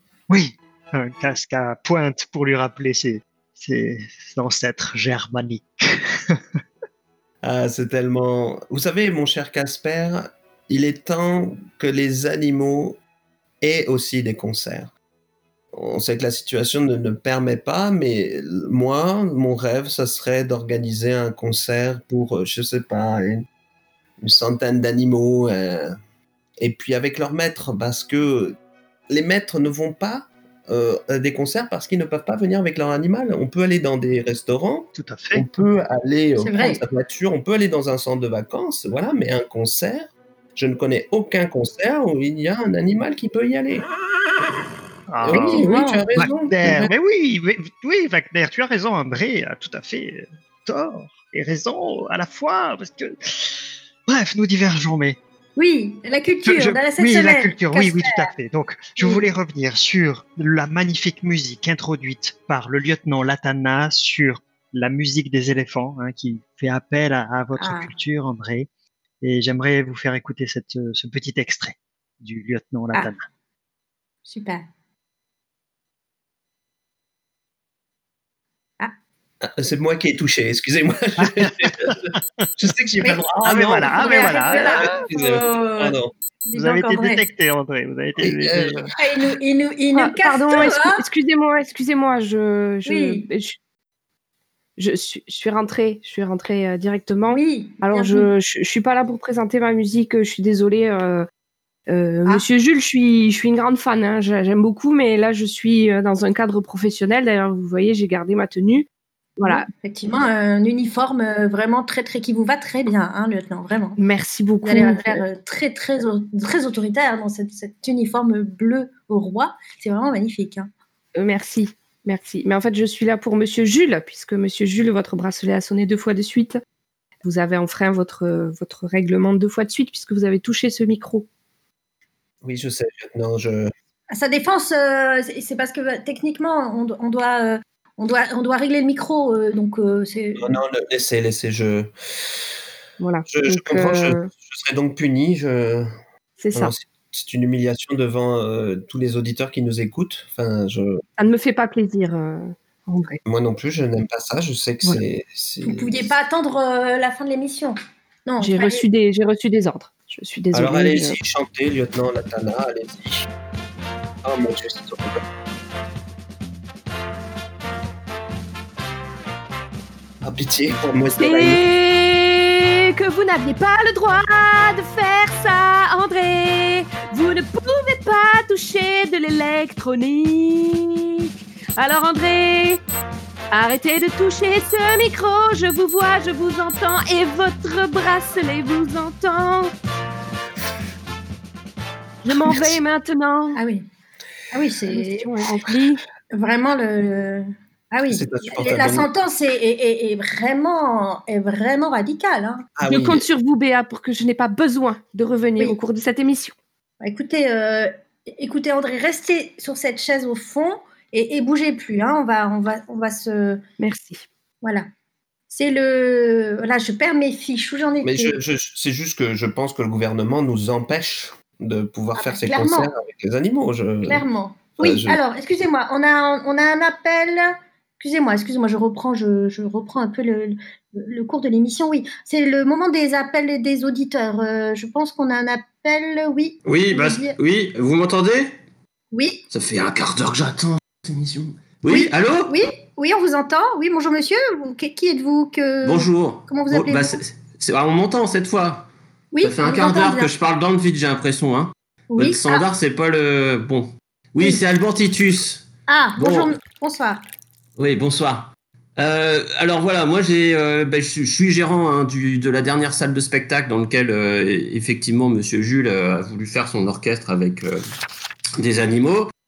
Oui, un casque à pointe pour lui rappeler ses, ses ancêtres germaniques. Ah, c'est tellement. Vous savez, mon cher Casper, il est temps que les animaux aient aussi des concerts. On sait que la situation ne le permet pas, mais moi, mon rêve, ça serait d'organiser un concert pour, euh, je sais pas, une, une centaine d'animaux, euh, et puis avec leurs maîtres, parce que les maîtres ne vont pas euh, à des concerts parce qu'ils ne peuvent pas venir avec leur animal. On peut aller dans des restaurants, Tout à on fait. peut aller euh, prendre sa voiture, on peut aller dans un centre de vacances, voilà, mais un concert, je ne connais aucun concert où il y a un animal qui peut y aller. Ah, oui, oui, tu as raison. Wagner, mais oui, mais- oui, Wagner, tu as raison, André a tout à fait euh, tort et raison à la fois, parce que... Bref, nous divergeons, mais... Oui, la culture, Je- dans la cette oui, semaine. la culture, oui, oui, tout à fait. Donc, je Oui. voulais revenir sur la magnifique musique introduite par le lieutenant Latana sur la musique des éléphants, hein, qui fait appel à, à votre Ah. culture, André. Et j'aimerais vous faire écouter cette, euh, ce petit extrait du lieutenant Ah. Latana. Super. Ah, C'est moi qui ai touché, excusez-moi. je sais que j'ai pas le droit. Ah, mais voilà, ah, mais voilà. Pardon. dis Vous avez été détecté, André. Vous avez été. Euh, Ah, il nous, il nous, il nous Ah, casse pardon, hein excusez-moi, excusez-moi, je, je, Oui. je, je suis, je suis rentrée, je suis rentrée euh, directement. Oui. Alors je, je, je suis pas là pour présenter ma musique, je suis désolée. euh, euh, Ah. Monsieur Jules, je suis, je suis une grande fan, hein, j'a- j'aime beaucoup, mais là je suis euh, dans un cadre professionnel. D'ailleurs, vous voyez, j'ai gardé ma tenue. Voilà, effectivement, un uniforme euh, vraiment très, très qui vous va très bien, hein, lieutenant, vraiment. merci beaucoup. Vous allez faire euh, très, très, très autoritaire dans cette, cet uniforme bleu au roi. C'est vraiment magnifique. hein. Euh, merci, merci. Mais en fait, je suis là pour Monsieur Jules, puisque Monsieur Jules, votre bracelet a sonné deux fois de suite. Vous avez enfreint votre, votre règlement deux fois de suite, puisque vous avez touché ce micro. Oui, je sais, lieutenant, je... À sa défense, euh, c'est parce que bah, techniquement, on, do- on doit, euh, on, doit, on doit régler le micro. euh, donc, euh, c'est. Non, non, laissez, laissez, je... Voilà. Je, je Donc, comprends, je, euh, je serai donc puni, je... c'est ça. C'est- une humiliation devant euh, tous les auditeurs qui nous écoutent. Enfin, je... Ça ne me fait pas plaisir, euh, André. Moi non plus, je n'aime pas ça. Je sais que Voilà. c'est-. Vous ne pouviez pas attendre euh, la fin de l'émission. Non, J'ai fallait- reçu des, j'ai reçu des ordres. Je suis désolée. Alors allez-y, je- chantez, lieutenant Latana, allez-y. Oh mon dieu, c'est horrible. Ah, pitié, pour moi, Et que vous n'aviez pas le droit de faire ça, André. Vous ne pouvez pas toucher de l'électronique. Alors, André, arrêtez de toucher ce micro. Je vous vois, je vous entends, et votre bracelet vous entend. Je m'en vais maintenant. Ah oui. Ah oui, c'est. Vraiment, le. Ah oui, la sentence est, est- est- est vraiment, est vraiment radicale. hein. Ah je oui, compte sur vous, Béa, pour que je n'ai pas besoin de revenir Oui. au cours de cette émission. Bah, Écoutez, euh, écoutez André, restez sur cette chaise au fond et, et bougez plus. hein. On, va, on, va, on va se. Merci. Voilà. C'est le. Là, je perds mes fiches. Où j'en étais Mais je, je- c'est juste que je pense que le gouvernement nous empêche de pouvoir Ah faire bah, ces clairement. concerts avec les animaux. Je... Clairement. Oui, je- alors, excusez-moi, on a, on a un appel. Excusez-moi, excusez-moi, je reprends, je, je reprends un peu le, le- le cours de l'émission. Oui, c'est le moment des appels des auditeurs. Euh, je pense qu'on a un appel, oui. Oui, Vous bah, oui, vous m'entendez? Oui, Ça fait un quart d'heure que j'attends cette émission. Oui, Oui. allô? Oui, oui, on vous entend. Oui, bonjour monsieur. Qui, êtes-vous que... Bonjour. Comment vous Bon, appelez-vous bah, ah, On m'entend cette fois. Oui, Ça fait un quart d'heure que je parle dans le vide, j'ai l'impression. Hein. Oui. Standard, c'est pas le. Bon. Oui, Oui. c'est Albantitus. Ah, ah, Bon. bonjour, bonsoir. Oui, bonsoir. Euh, alors voilà, moi j'ai, euh, ben, je, suis- gérant hein, du, de la dernière salle de spectacle dans lequel euh, effectivement Monsieur Jules euh, a voulu faire son orchestre avec euh, des animaux.